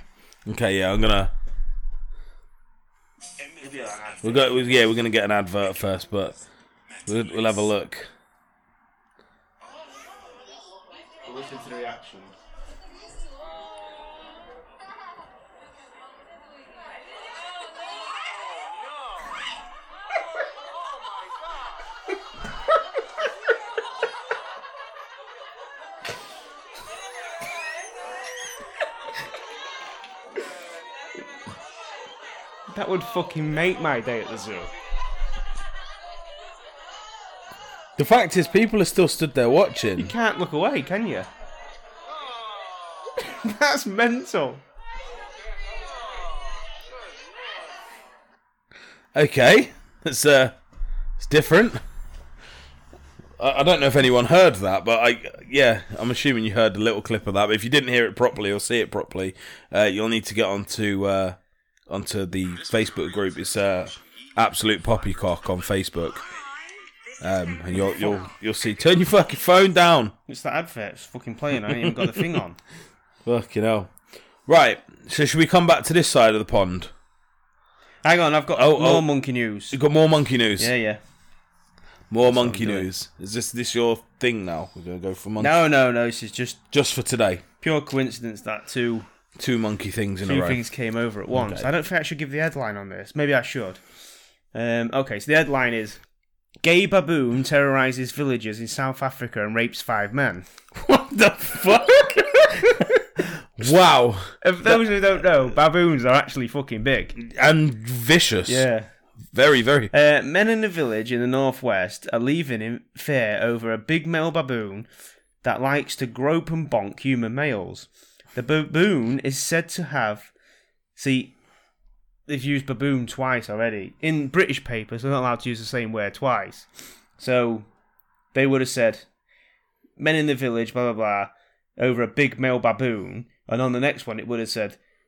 Okay. Yeah, I'm gonna. We'll go. Yeah, we're gonna get an advert first, but we'll, we'll have a look. listen to the reaction. that would fucking make my day at the zoo. The fact is, people are still stood there watching. You can't look away, can you? That's mental. Okay, it's uh, it's different. I, I don't know if anyone heard that, but I yeah, I'm assuming you heard a little clip of that. But if you didn't hear it properly or see it properly, uh, you'll need to get onto uh, onto the Facebook group. It's uh, absolute poppycock on Facebook. Um, and you'll you'll you'll see. Turn your fucking phone down. It's that advert. It's fucking playing. I ain't even got the thing on. Fucking hell. Right. So should we come back to this side of the pond? Hang on, I've got Oh, more oh. monkey news. You've got more monkey news. Yeah, yeah. More monkey news. Is this this your thing now? We're gonna go for monkey. No, no, no. This is just Just for today. pure coincidence that two Two monkey things in a two row. things came over at once. Okay. I don't think I should give the headline on this. Maybe I should. Um, okay, so the headline is Gay baboon terrorizes villagers in South Africa and rapes five men. What the fuck? wow. If those who don't know, baboons are actually fucking big. And vicious. Yeah. Very, very. Uh, men in a village in the northwest are leaving in fear over a big male baboon that likes to grope and bonk human males. The baboon is said to have. See, they've used baboon twice already. In British papers, they're not allowed to use the same word twice. So, they would have said, men in the village, blah, blah, blah, over a big male baboon. And on the next one, it would have said,